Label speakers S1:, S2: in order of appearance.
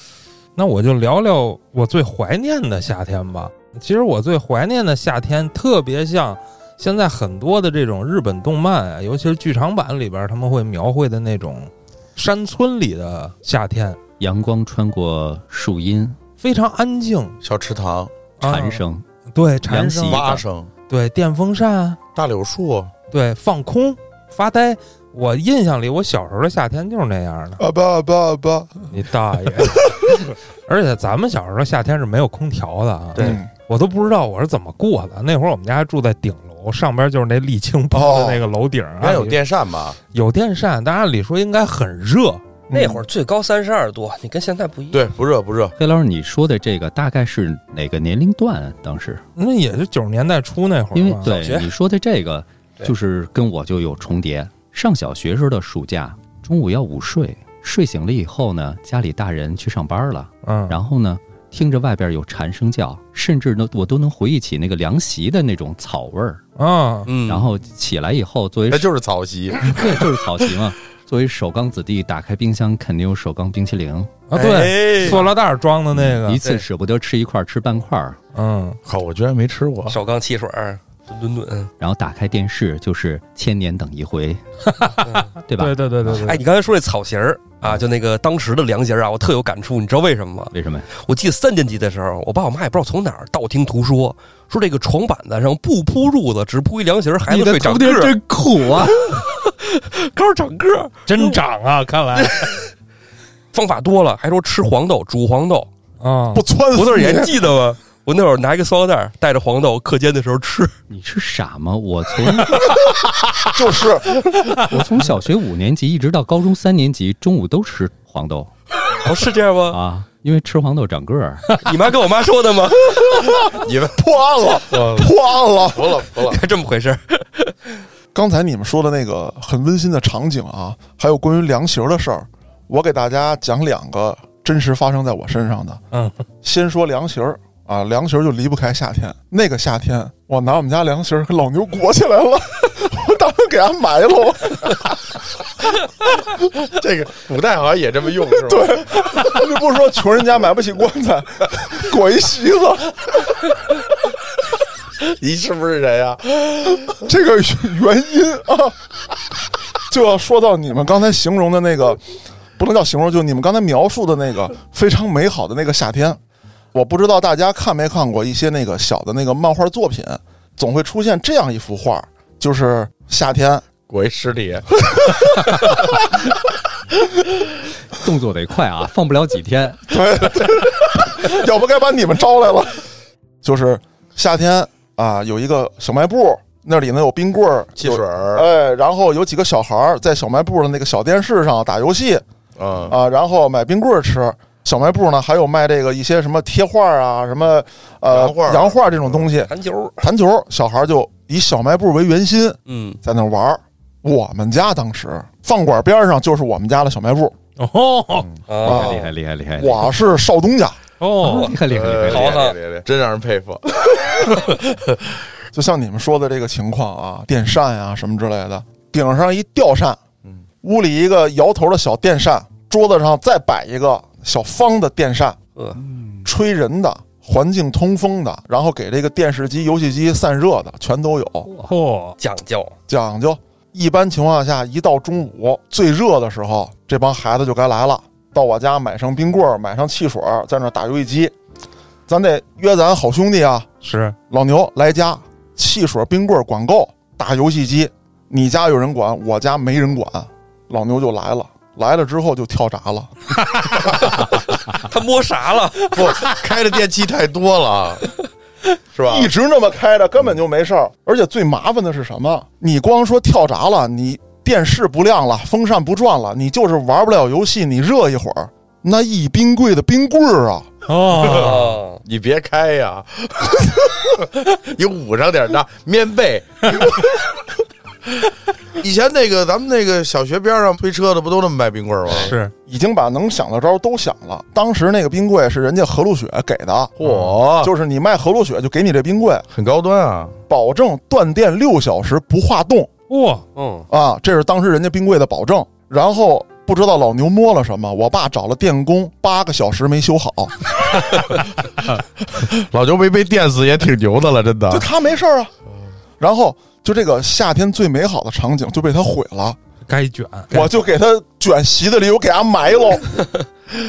S1: 那我就聊聊我最怀念的夏天吧。其实我最怀念的夏天，特别像现在很多的这种日本动漫啊，尤其是剧场版里边，他们会描绘的那种山村里的夏天，
S2: 阳光穿过树荫，
S1: 非常安静，
S3: 小池塘、
S1: 啊
S2: 蝉声，
S1: 对蝉
S2: 凉席
S1: 声，
S3: 蛙声、
S1: 对电风扇，
S3: 大柳树，
S1: 对放空发呆。我印象里，我小时候的夏天就是那样的。
S4: 啊吧吧吧，
S1: 你大爷！ 而且咱们小时候夏天是没有空调的啊，
S4: 嗯，
S1: 我都不知道我是怎么过的。那会儿我们家还住在顶楼，上边就是那沥青铺的
S5: 哦
S1: 那个楼顶，
S3: 应
S1: 啊，
S3: 该有电扇吧？
S1: 有电扇，但按理说应该很热。嗯
S5: 那会儿最高三十二度，你跟现在不一样。
S3: 对，不热不热，
S2: 黑老师，你说的这个大概是哪个年龄段啊？当时，
S1: 那也就九十年代初那会
S2: 因
S1: 儿
S2: 为
S1: 吧，
S5: 学
S2: 对你说的这个，
S5: 对
S2: 就是跟我就有重叠。上小学时候的暑假，中午要午睡，睡醒了以后呢，家里大人去上班了，
S1: 嗯，
S2: 然后呢，听着外边有蝉声叫，甚至呢，我都能回忆起那个凉席的那种草味儿。
S1: 啊，
S5: 嗯，
S2: 然后起来以后，作为
S3: 那就是草席，
S2: 对， 就是草席嘛。作为首钢子弟，打开冰箱肯定有首钢冰淇淋，
S1: 啊，对，
S5: 哎
S1: 塑料袋装的那个
S2: 一，次舍不得吃一块儿吃半块儿。
S1: 嗯，
S3: 靠，我居然没吃过，
S5: 首钢汽水儿，吨吨吨。
S2: 然后打开电视就是千年等一回， 对吧？
S1: 对对对对对，
S5: 哎，你刚才说这草鞋儿啊，就那个当时的凉鞋儿啊，我特有感触，你知道为什么吗？
S2: 为什么呀？
S5: 我记得三年级的时候，我爸我妈也不知道从哪儿道听途说，说这个床板子上不铺褥子，只铺一凉席儿，孩子睡长个儿，
S2: 苦啊！
S5: 高长个儿。
S1: 真长啊，看来
S5: 方法多了，还说吃黄豆，煮黄豆。
S1: 啊
S4: 不，穿
S5: 胡
S4: 死
S5: 同儿
S4: 你
S5: 也记得吗？我那会儿拿一个塑料袋儿，带着黄豆，课间的时候吃。
S2: 你是傻吗？我从
S4: 就是，
S2: 我从小学五年级一直到高中三年级，中午都吃黄 豆
S5: 哦，是这样吗？
S2: 啊，因为吃黄豆长个儿。
S5: 你妈跟我妈说的吗？
S3: 你们
S4: 破案了，破案了。
S3: 服了服了，
S5: 这么回事儿。
S4: 刚才你们说的那个很温馨的场景啊，还有关于凉席儿的事儿，我给大家讲两个真实发生在我身上的。
S1: 嗯，
S4: 先说凉席儿啊，凉席儿就离不开夏天。那个夏天，我拿我们家凉席儿给老牛裹起来了， 我打算给它埋了。
S3: 这个古代好像也这么用，是吧？对，
S4: 你不是说穷人家买不起棺材， 裹一席子，
S3: 你是不是人啊？
S4: 这个原因啊，就要说到你们刚才形容的那个，不能叫形容，就你们刚才描述的那个非常美好的那个夏天。我不知道大家看没看过一些那个小的那个漫画作品，总会出现这样一幅画，就是夏天
S3: 裹一尸体，
S2: 动作得快 啊，放不了几天。
S4: 要不该把你们招来了。就是夏天啊，有一个小卖部，那里呢有冰棍儿、
S3: 汽水
S4: 有
S3: 儿，
S4: 哎，然后有几个小孩儿在小卖部的那个小电视上打游戏
S3: 嗯，
S4: 啊，然后买冰棍儿吃。小卖部呢还有卖这个一些什么贴画啊，什么呃
S3: 洋画儿
S4: 洋画儿这种东西，
S5: 弹球，
S4: 弹球，小孩儿就以小卖部为圆心
S5: 嗯，
S4: 在那玩儿。我们家当时饭馆边儿上就是我们家的小卖部，
S1: 哦
S4: 啊
S5: 啊，
S2: 厉害厉害厉害！
S4: 我是少东家，
S1: 哦，
S2: 厉害厉害厉害！
S5: 好汉
S3: 厉害厉害厉害真让人佩服。
S4: 就像你们说的这个情况啊，电扇啊什么之类的，顶上一吊扇
S3: 嗯，
S4: 屋里一个摇头的小电扇，桌子上再摆一个小方的电扇，
S5: 呃，
S4: 吹人的，环境通风的，然后给这个电视机、游戏机散热的，全都有，
S1: 嚯，
S5: 讲究，
S4: 讲究。一般情况下，一到中午最热的时候，这帮孩子就该来了，到我家买上冰棍儿，买上汽水儿，在那儿打游戏机。咱得约咱好兄弟啊，
S1: 是
S4: 老牛来家，汽水、冰棍儿管够，打游戏机，你家有人管，我家没人管，老牛就来了。来了之后就跳闸了，
S5: 他摸啥 了？
S3: 不，开的电器太多 了，啊是吧？
S4: 一直那么开着，根本就没事儿。而且最麻烦的是什么？你光说跳闸了，你电视不亮了，风扇不转了，你就是玩不了游戏，你热一会儿，那一冰柜的冰棍儿啊，
S1: 哦，
S5: 啊，
S3: 你别开呀， 你捂上点儿那棉 被。以前那个咱们那个小学边上推车的不都那么卖冰棍儿吗？
S1: 是
S4: 已经把能想的招儿都想了。当时那个冰柜是人家和路雪给的，
S3: 啊嚯，
S4: 就是你卖和路雪就给你这冰柜，
S3: 很高端啊！
S4: 保证断电六小时不化冻。
S1: 哇，
S5: 嗯，
S4: 啊，这是当时人家冰柜的保证。然后不知道老牛摸了什么，我爸找了电工，八个小时没修好，
S3: 老牛没被电死也挺牛的了，真的
S4: 就。他没事儿啊。然后就这个夏天最美好的场景就被他毁了，
S1: 该卷，
S4: 我就给他卷席子里，我给他埋喽。